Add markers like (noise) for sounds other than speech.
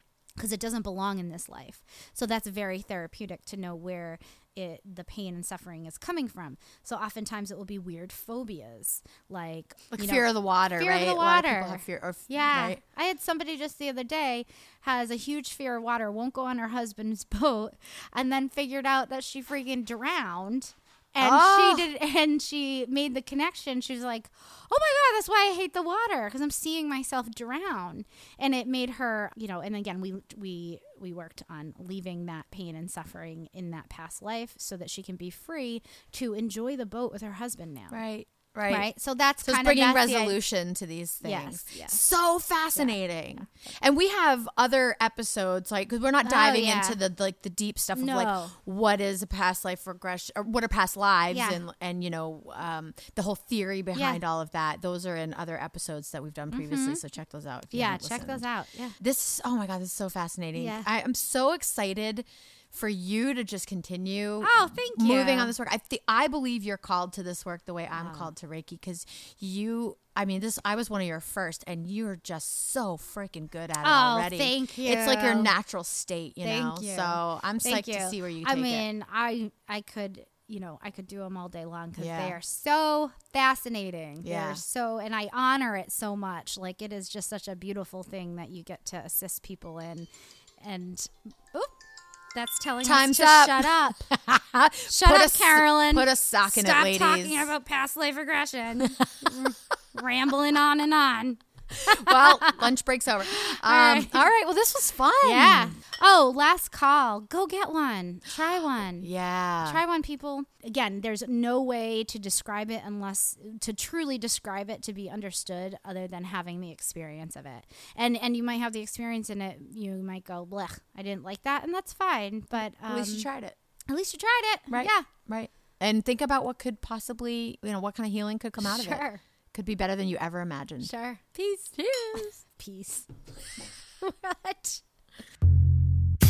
because it doesn't belong in this life. So that's very therapeutic to know where it the pain and suffering is coming from. So oftentimes it will be weird phobias like, Like you know, fear of the water, fear of right? the A lot of people water. have fear of yeah, right? I had somebody just the other day has a huge fear of water, won't go on her husband's (laughs) boat, and then figured out that she freaking drowned. And Oh. she did, and she made the connection. She was like, "Oh my god, that's why I hate the water because I'm seeing myself drown." And it made her, you know. And again, we we we worked on leaving that pain and suffering in that past life so that she can be free to enjoy the boat with her husband now. Right. Right. So that's So it's kind bringing of that's the idea. resolution to these things. Yes, yes. So fascinating. And we have other episodes like cuz we're not diving Oh, yeah. into the like the deep stuff of No. like what is a past life regression or what are past lives Yeah. and and you know um, the whole theory behind all of that. Those are in other episodes that we've done previously, so check those out if you Mm-hmm. Yeah, haven't check listened. those out. Yeah. This oh my god, this is so fascinating. Yeah. I am so excited for you to just continue. Oh, thank Moving you. on this work, I th- I believe you're called to this work the way I'm called to Reiki because you. I mean, this I was one of your first, and you're just so freaking good at it Oh, already. thank It's like your you. natural state, you Thank know. you. So I'm Thank psyched to see where you. Take I it. mean, I I could you know I could do them all day long because Yeah. they are so fascinating. Yeah. They're so, and I honor it so much. Like it is just such a beautiful thing that you get to assist people in, and oop, that's telling Time's us to up. shut (laughs) up, shut Put a up, s- Carolyn. put a sock in it, Stop ladies. talking about past life regression, (laughs) rambling on and on. (laughs) well, lunch break's over. Um, all, right. right. Well, this was fun. Yeah. Oh, last call. Go get one. Try one. Yeah. Try one, people. Again, there's no way to describe it unless to truly describe it to be understood, other than having the experience of it. And and you might have the experience in it. You might go, blech, I didn't like that, and that's fine. But um, At least you tried it. at least you tried it, Right. Yeah, Right. And think about what could possibly, you know, what kind of healing could come out of it. Sure. Could be better than you ever imagined. sure. Peace. Cheers. (laughs) Peace. (laughs) what?